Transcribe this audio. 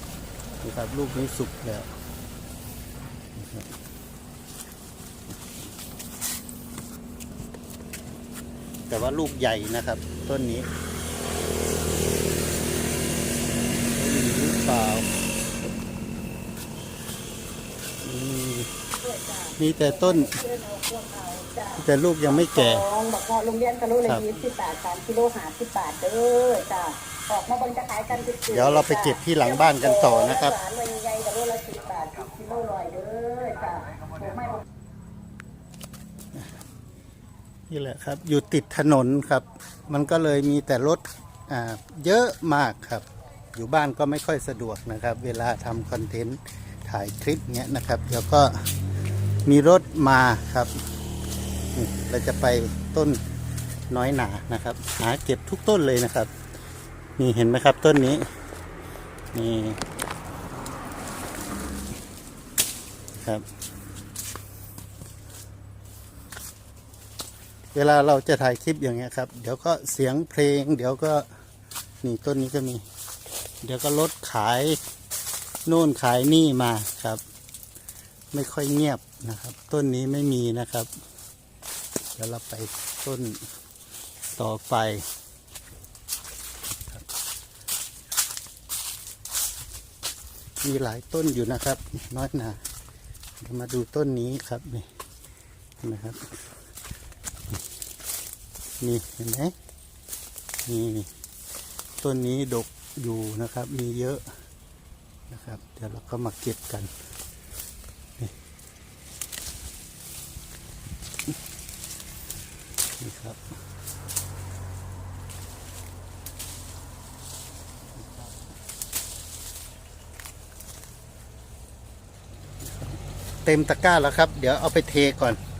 นี่ครับลูกนี้สุกแล้วแต่ว่าลูกใหญ่นะครับ ต้นนี้มีหรือเปล่าอืมมีแต่ต้นมีแต่ลูกยังไม่แก่สองบอกว่าโรงเรียนกะโลละครับยี่สิบบาทสามกิโลหาสิบบาทเด้อจ้าออกมาบนจะขายกันสิบเดี๋ยวเราไปเก็บที่หลังบ้านกันต่อนะครับหวานใหญ่กะโลละสิบบาทสิบกิโลลอยเด้อจ้าผมไม่นี่แหละครับ อยู่ติดถนนครับ มันก็เลยมีแต่รถอ่าเยอะมากครับ อยู่บ้านก็ไม่ค่อยสะดวกนะครับ เวลาทำคอนเทนต์ถ่ายคลิปเนี้ยนะครับ เดี๋ยวก็มีรถมาครับ เราจะไปต้นน้อยหนานะครับ หาเก็บทุกต้นเลยนะครับ นี่เห็นไหมครับต้นนี้ นี่ครับเวลาเราจะถ่ายคลิปอย่างเงี้ยครับ เดี๋ยวก็เสียงเพลง เดี๋ยวก็นี่ต้นนี้ก็มี เดี๋ยวก็รถขายโน่นขายนี่มาครับ ไม่ค่อยเงียบนะครับ ต้นนี้ไม่มีนะครับ เดี๋ยวเราไปต้นต่อไปมีหลายต้นอยู่นะครับ น้อยหนาเดี๋ยวมาดูต้นนี้ครับนี่นะครับ นี่เห็นไหมนี่ต้นนี้ดก อยู่นะครับ มีเยอะนะครับ เดี๋ยวเราก็มาเก็บกันนี่ครับเต็มตะกร้าแล้วครับ เดี๋ยวเอาไปเทก่อน